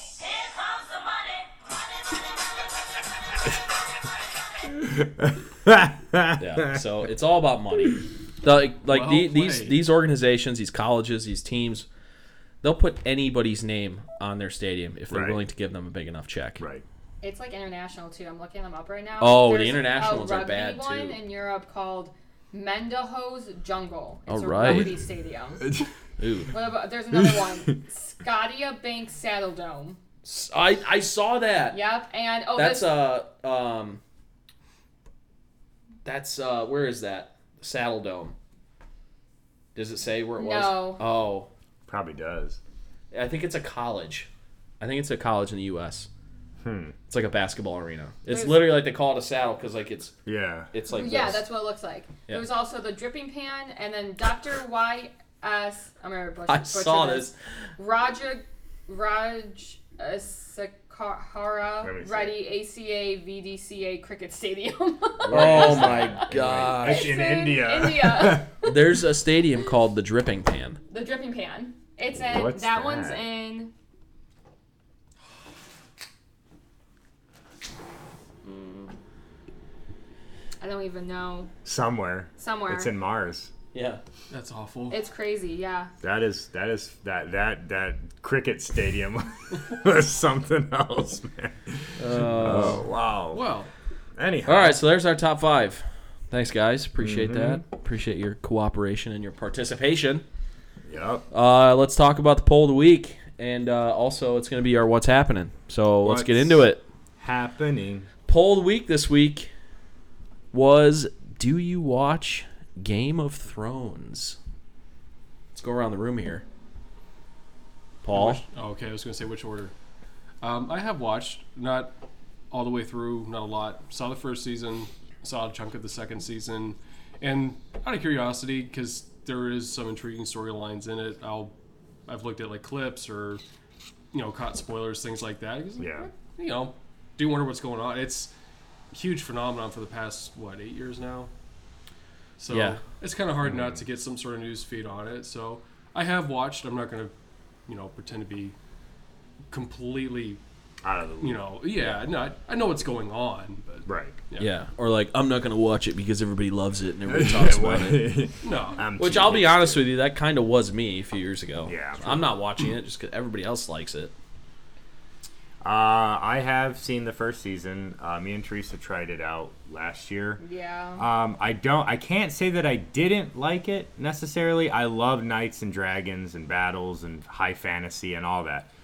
Money, money, money, money. yeah. so it's all about money. The, like Well the, these played. these organizations, these colleges, these teams, they'll put anybody's name on their stadium if they're Right. willing to give them a big enough check. right. It's like international too. I'm looking them up right now. Oh, the There's international a ones are rugby bad, one too. in Europe called Mendaho's Jungle. It's All a right. rugby stadium. Ooh. What about, there's another one, Scotia Bank Saddle Dome. S- I I saw that. Yep, and oh, That's this, uh um. That's uh where is that Saddle Dome? Does it say where it was? No. Oh. Probably does. I think it's a college. I think it's a college in the U.S. It's like a basketball arena. It's There's- literally like they call it a saddle because like it's Yeah. it's like yeah, this. that's what it looks like. Yeah. There was also the dripping pan, and then Doctor Y S. I'm gonna butcher, I butcher saw this. Roger Raj uh, Let me Sakara see. Reddy ACA VDCA Cricket Stadium. Oh my gosh! It's in It's India. India. There's a stadium called the Dripping Pan. the dripping pan. It's in What's that, one's that? in. Hmm. I don't even know. Somewhere. Somewhere. It's in Mars. Yeah. that's awful. It's crazy, yeah. That is that is that that that cricket stadium was something else, man. oh wow. well, Anyhow, Uh, All right, so there's our top five. Thanks, guys. Appreciate that. Appreciate your cooperation and your participation. Yep. Uh, let's talk about the poll of the week, and uh, also it's going to be our what's happening. So let's get What's- into it. Happening. poll of the week this week was do you watch game of thrones let's go around the room here paul Oh, okay, I was going to say which order. Um, I have watched, not all the way through, not a lot. Saw the first season, saw a chunk of the second season, and out of curiosity, because there is some intriguing storylines in it, I'll I've looked at like clips or you know caught spoilers, things like that. 'cause, Yeah. you know, do wonder what's going on. It's a huge phenomenon for the past what eight years now. So Yeah. it's kind of hard not to get some sort of news feed on it. So I have watched. I'm not going to, you know, pretend to be completely, Out of the you know, yeah, no, I, I know what's going on, but right. Yeah, or like I'm not gonna watch it because everybody loves it and everybody talks about it. no, I'm Which too I'll be hipster. honest with you, that kind of was me a few years ago. Yeah, So I'm not watching it just because everybody else likes it. Uh, I have seen the first season. Uh, me and Teresa tried it out last year. Yeah. Um, I don't. I can't say that I didn't like it necessarily. I love knights and dragons and battles and high fantasy and all that.